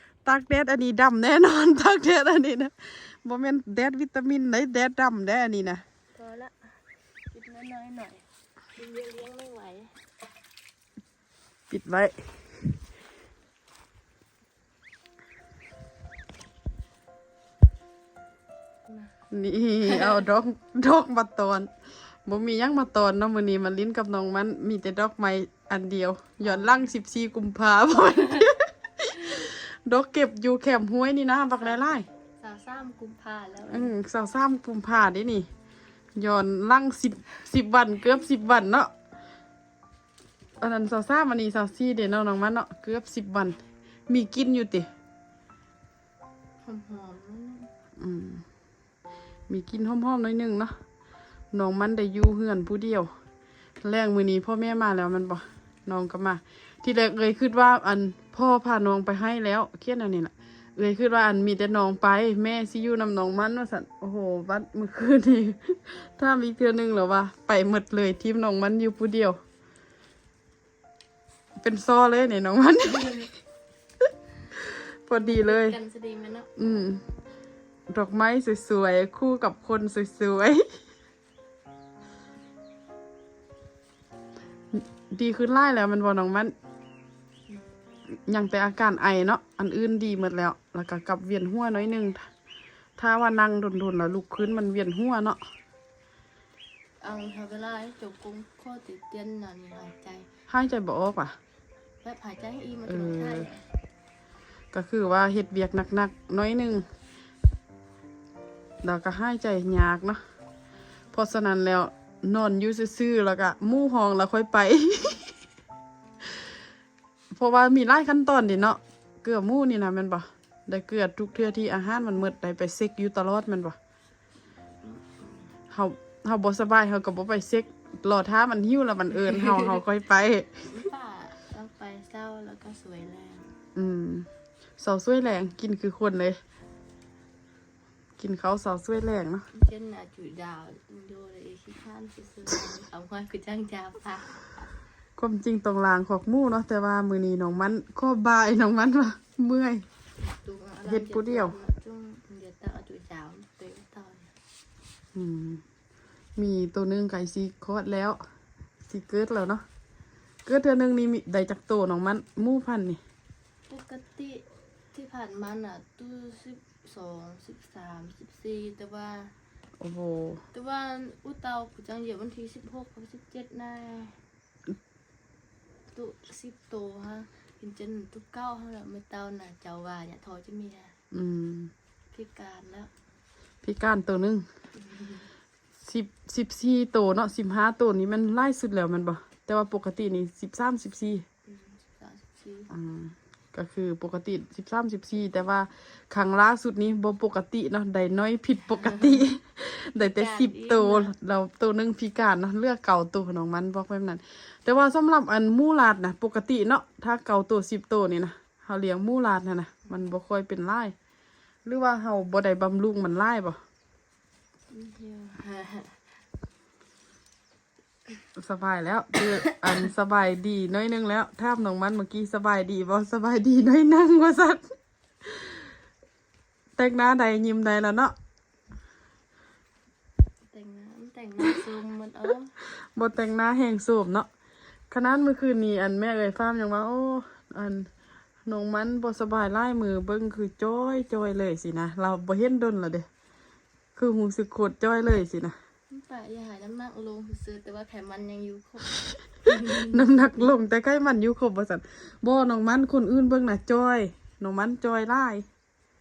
ตักแดดอันนี้ดำแน่นอนตักแดดอันนี้นะบ่แม่นแดดวิตามินไหนแดดดำได้อันนี้นะพอละกินน้อยๆหน่อยกินเยอะเลี้ยงไม่ไหว ปิดไว้ นี่เอาดอกดอกมาตอนบ่มีหยังมาตอนเนาะมื้อนี้มาลิ้นกับน้องมัน มีแต่ดอกไม้อันเดียวย้อนหลัง14กุมภาพันธ์ดอกเก็บอยู่แคมห้วยนี่นะบักหลายสาวซ้ำกุมภาแล้วๆอืม23กุมภาเด้นี่ย้อนหลัง10 10วันเกือบ10วันเนาะอันนั้น23อันนี้24เด้เนาะน้องมันเนาะเกือบ10วัน มีกินอยู่ติหอมๆนั่นอืม มีกินหอมๆหน่อยหนึงเนาะน้องมันได้อยู่เฮือนผู้เดียว แรงมือนี้พ่อแม่มาแล้วมันบ่น้องก็มา ที่แรกเอ่ยคิดว่าอันพ่อพาน้องไปให้แล้วเครียดอันนี้ล่ะเอ่ยคิดว่าอันมีแต่น้องไป แม่สิอยู่นำน้องมันว่าซั่นโอ้โหวัดเมื่อคืนนี้ถ้ามีเทื่อหนึงแล้วว่าไปหมดเลยทีมน้องมันอยู่ผู้เดียว เป็นซ้อเลยเนี่ยน้องมัน พอดีเลยกันสดีไหมเนาะอืม ดอกไม้สวยๆ คู่กับคนสวยๆ ดีขึ้นไล่แล้วมันบอน้องมันยังแต่อาการไอเนาะอันอื่นดีหมดแล้ว แล้วก็กลับเวียนหัวน้อยหนึง ถ้าว่านั่งโดนๆแล้วลุกขึ้นมันเวียนหัวเนาะเอาทำเวลาให้จบกุ้งข้อติดเตียนนานหายใจหายใจบ่ออกว่ะแบบหายใจให้อีมันเอถึงอใช่ก็คือว่าเฮ็ดเบียกหนักๆน้อยหนึง แล้วก็หายใจยากเนาะเพราะฉะนั้นแล้วนอนอยู่ซื่อๆแล้วก็มู่ห้องแล้วค่อยไป เพราะว่ามีหลายขั้นตอนดิเนาะเกลือหมู่นี่นะแมันบ่ได้เกลือทุกเทื่อที่อาหารมันหมดได้ไปเซ็กอยู่ตลอดแมันบ่เฮาเฮาบ่สบายเฮาก็บ่ไปเซ็กรอท้ามันหิวแล้วมันเอิ้นเฮาเฮาค่อยไปป้าต้องไปเศร้าแล้วก็สวยแรงอืมเสาช่วยแรงกินคือคนเลย กินเขาวเสาช่วยแรงเนาะเช่นน่ะจุดดาวดูเลยขี้ข้านซื้อๆเอาไว้คือจ้างจาป้าความจริงตรงลางขอกหมู่เนาะแต่ว่ามือนี้น้องมันก็บายน้องมันว่าเมื่อยเฮ็ดผู้เดียว จุ้งเดี๋ยวต้องเอาจุดดาวไปต่ออืมมีตัวหนึงไก่ซีคลอดแล้วซีเกิดแล้วเนาะเกิดเทื่อหนึงนี่มีได้จากโตน้องมันหมู่พันธุ์นี่ปกติที่ผ่านมาน่ะตู้สิบ สองสิบสามสิบสี่แต่ว่า โอ้โห แต่ว่าอุเตาผู้จังเหยียบวันที่สิบหกกับสิบเจ็ดนายตุสิบโตฮะกินจนตุเก้าฮะแล้วไม่เตาน่ะเจ้าว่าเนี่ยทอจะมีฮะอืมพิการแล้วพิการตัวหนึงสิบสิบสี่โตวเนาะสิบห้าตัวนี้มันไล่สุดแล้วแมันบ่แต่ว่าปกตินี่สิบสามสิบสี่อืมสิบสามสิบสี่อืม ก็คือปกติสิบสามสิบสี่แต่ว่าครั้งล่าสุดนี้บ่ปกติเนาะได้น้อยผิดปกติ ได้แต่สิบตัวเราตัวหนึงพิการเนาะเลือกเก่าตัวของมันบอกแบบนั้น แต่ว่าสำหรับอันหมูลาดนะปกติเนาะถ้าเก่าตัวสิบตัวนี่นะเขาเลี้ยงหมูลาดนะนะมันบ่ค่อยเป็นไล่หรือว่าเขาบ่ได้บำรุงมันไล่บ่เดียว สบายแล้วคืออันสบายดีน้อยหนึงแล้วถามน้องมันเมื่อกี้สบายดีบ่สบายดีน้อยหนึงว่าซั่นแต่งหน้าใดยิ้มใดแล้วเนาะแต่งหน้าซุมมันเออบ่แต่งหน้าแห้งสูบเนาะขนาดเมื่อคืนนี้อันแม่เอ่ยฟ้ามยังว่าโอ้อันน้องมันบ่สบายไล่มือเบิ่งคือจ้อยจ้อยเลยสินะเราบ่เห็นดนและเด้คือหูสึกโคตรจ้อยเลยสินะ ป่าอย่าหายน้ำหนักลงซื้อๆแต่ว่าไขมันยังอยู่ครบน้ำหนักลงแต่ใกล้มันอยู่ครบว่าซั่นบ่น้องมันคนอื่นเบิ่งน่ะจ้อยน้องมันจ้อยไล่